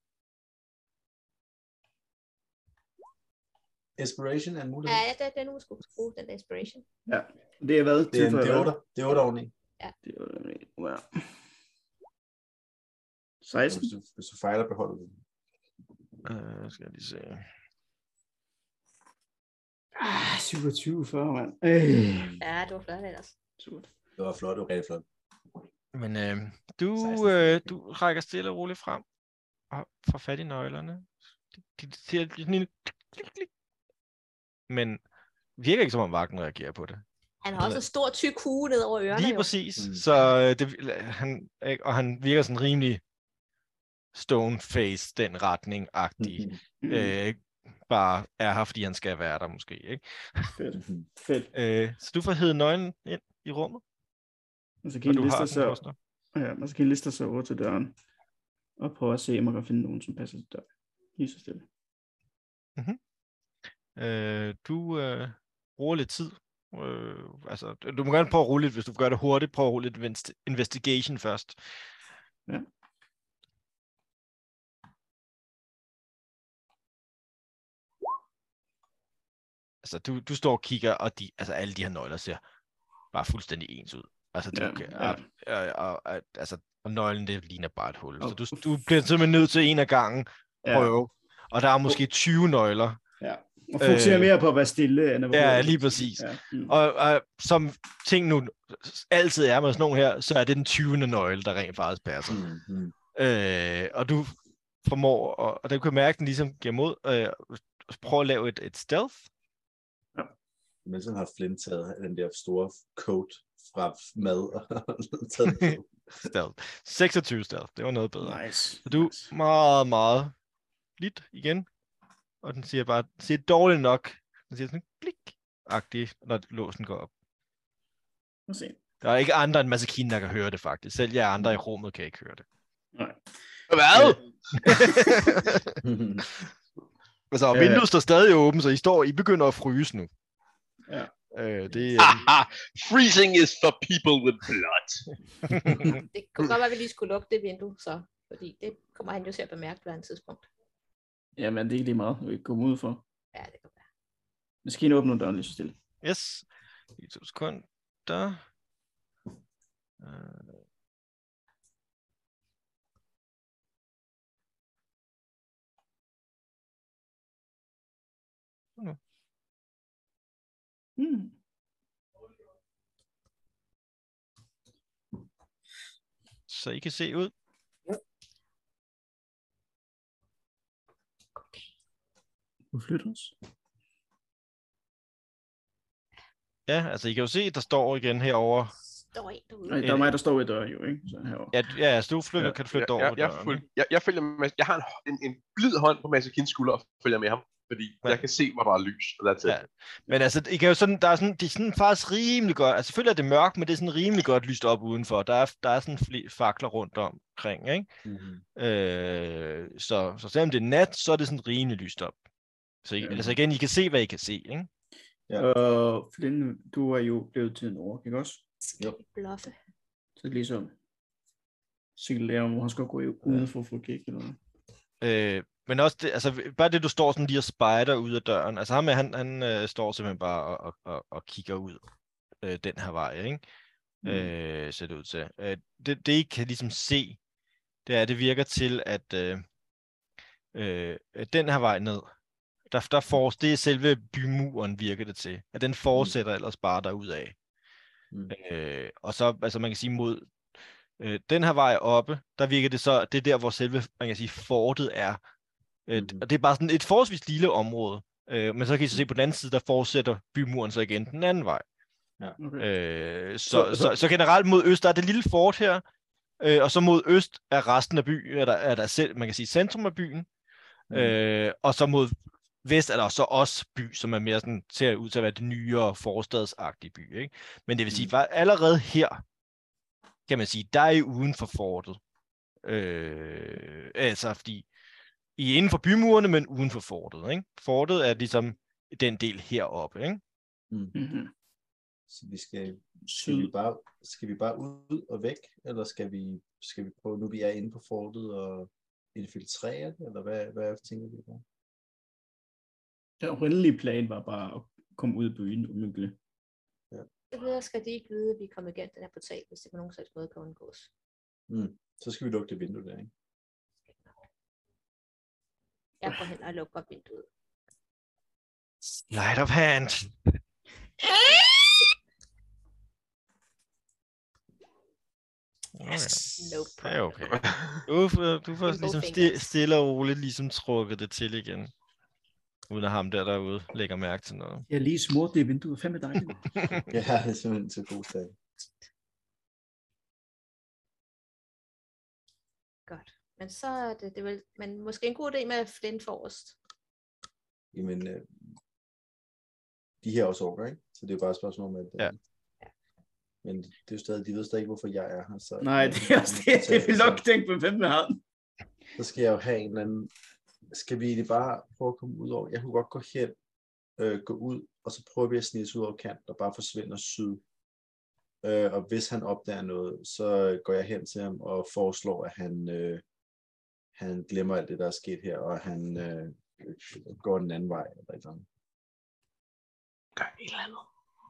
Inspiration er en mulighed. Ja, ja, det er den, hun skulle bruge, den der inspiration. Det har været Det er, det er hvad? 8, det er 8 oveni. Det er otte, Wow. Så 16? Hvis du, hvis du fejler, beholder du den. Øh, skal jeg lige se. Ah, 27 40, mand. Øh. Ja, det var flot ellers. Surt. Det var flot, det var rigtig flot. Men øh, du, 16. øh, du rækker stille og roligt frem og får fat i nøglerne. De, de, de siger sådan en klik, klik. Men virker ikke, som om vagten reagerer på det. Han har også en stor tyk hue ned over ørerne. Lige jo. præcis. Mm. Mm. Så øh, det, vil- han, ikke? og han virker sådan rimelig stone-face, den retning-agtig. Mhm. Mm, Øh, bare er her, fordi han skal være der måske. Ikke? fedt. Mhm. Fedt. Øh, så du får hed nøglen ind i rummet, Man skal og kan du har lister den sig, også. ja, man skal lister sig over til døren. Og prøve at se, om man kan finde nogen, som passer til døren. Lige så stille. Øh, du øh, bruger lidt tid. Øh, altså, du du må gerne prøve at rulle lidt, hvis du gør det hurtigt. Prøv at rulle lidt invest- investigation først. Ja. Altså, du, du står og kigger, og de, altså, alle de her nøgler ser bare fuldstændig ens ud. Altså, du, Ja, ja, kan, ja. ja. Og, og, og, altså, og nøglen, det ligner bare et hul. Så Og- du, du bliver simpelthen nødt til en af gangen Ja, prøve. Og der er måske 20 nøgler, og fokusere øh, mere på at være stille, end at være Ja, hurtig. lige præcis. Ja, mm. Og, og som ting nu altid er med sådan nogle her, så er det den 20. nøgle, der rent faktisk passer. Mhm. Øh, og du formår, og, og du kan mærke, at den ligesom giver mod. Øh, prøv at lave et, et stealth. Ja. Men sådan har Flynn taget den der store coat fra mad og taget den på. Stealth. 26 stealth, det var noget bedre. Nice. Så du meget, meget lidt igen. Og den siger bare, den siger dårligt nok. Den siger sådan blik-agtig, når låsen går op. Lad os se. Der er ikke andre end Masakine, der kan høre det faktisk. Selv jer andre i rummet kan ikke høre det. Nej. Hvad? altså, og Ja. vinduet står stadig åbent, så I står, I begynder at fryse nu. Ja. Øh, det, er- Ah! Haha, freezing is for people with blood. Det kunne godt være, at vi lige skulle lukke det vindue, så. Fordi det kommer han jo til at bemærke på et tidspunkt. Jamen, det er ikke lige meget. Vi kan komme ud for. Ja, det kan være. Maskinen åbner døren lige så stille. øh, yes. I to sekunder. Øh, Mm. så I kan se ud. Du flytter os. Ja, altså I kan jo se, der står igen herovre. Står en derude. Nej, der Øh. er mig, der står ved døren jo, ikke? Så herovre. Ja, ja altså, du flytter, Ja, kan du flytte Jeg, over jeg, jeg, døren, føl- jeg, jeg, følger med, jeg har en, en, en blid hånd på Masakins skulder og følger med ham, fordi Ja. jeg kan se, hvor der er lys. Og der er Ja. Men altså, I kan jo sådan, der er sådan, det er sådan faktisk rimelig godt. Altså, selvfølgelig er det mørkt, men det er sådan rimelig godt lyst op udenfor. Der er, der er sådan flere fakler rundt omkring, ikke? Mm-hmm. Øh, så, så selvom det er nat, så er det sådan rimelig lyst op. Så I, Ja. altså igen, I kan se, hvad I kan se, ikke? Ja. Og Flynn, du er jo blevet til en ork, ikke også? Jo. Bluffe. Så ligesom cirkulære, hvor han skal gå i- udenfor for at kigge eller noget. Øh, men også det, altså, bare det, du står sådan lige og spejder ud af døren. Altså ham, her, han, han øh, står simpelthen bare og, og, og, og kigger ud øh, den her vej, ikke? Mm. Øh, ser det ud til. Øh, det, det, I kan ligesom se, det er, at det virker til, at øh, øh, at den her vej ned, der, der for, det er selve bymuren, virker det til. At den fortsætter ellers bare derudad. Mm. Øh, og så, altså man kan sige mod øh, den her vej oppe, der virker det så, det er der, hvor selve, man kan sige, fortet er. Øh, Mhm. mm-hmm. Og det er bare sådan et forholdsvis lille område. Øh, men så kan I så se på den anden side, der fortsætter bymuren så igen den anden vej. Okay. Øh, så, så, så generelt mod øst, der er det lille fort her, øh, og så mod øst er resten af byen, er der, er der selv, man kan sige centrum af byen, Mm. mm. øh, og så mod vest er der så også by, som er mere sådan, ser ud til at være det nyere forstadsagtige by. Ikke? Men det vil sige, mm. allerede her, kan man sige, der er I uden for fortet. Øh, altså, fordi I er inden for bymurene, men uden for fortet. Ikke? Fortet er ligesom den del heroppe. Ikke? Øh. Mm-hmm. Så vi skal, skal, Syd. vi bare, skal vi bare ud og væk, eller skal vi, skal vi prøve, nu vi er inde på fortet, og infiltrere det, eller hvad, hvad tænker vi på? Den oprindelige plan var bare at komme ud i byen umiddelbart. Det ved jeg, skal de ikke vide, at vi er kommet igennem den her portal, hvis det på nogen slags måde kan undgås. Mm. Så skal vi lukke det vindue der, ikke? Jeg går hen og lukker vinduet. Light of hand. Yes. No Det er problem. okay. Du, får- du får Rainbow ligesom sti- fingers. stille og roligt ligesom trukket det til igen. Uden at ham der derude lægger mærke til noget. Jeg har lige smurt det i vinduet. Fem dejligt. Ja, det er simpelthen så god sag. Godt. Men så er det, det er vel, men måske en god idé med Flint forrest. Jamen, øh, de her er også orker, ikke? Så det er jo bare et spørgsmål om, at... øh, Ja. Men det er jo stadig, de ved stadig ikke, hvorfor jeg er her. Så, Nej, det er også det. Det vil nok Så, tænke på, hvem med ham. så skal jeg jo have en eller anden... Skal vi egentlig bare prøve at komme ud over... Jeg kunne godt gå hen, øh, gå ud, og så prøver vi at snige os ud over kanten og bare forsvinde os syd. Øh, og hvis han opdager noget, så går jeg hen til ham og foreslår, at han, øh, han glemmer alt det, der er sket her, og han øh, går den anden vej. Eller et eller andet. Gør et eller andet.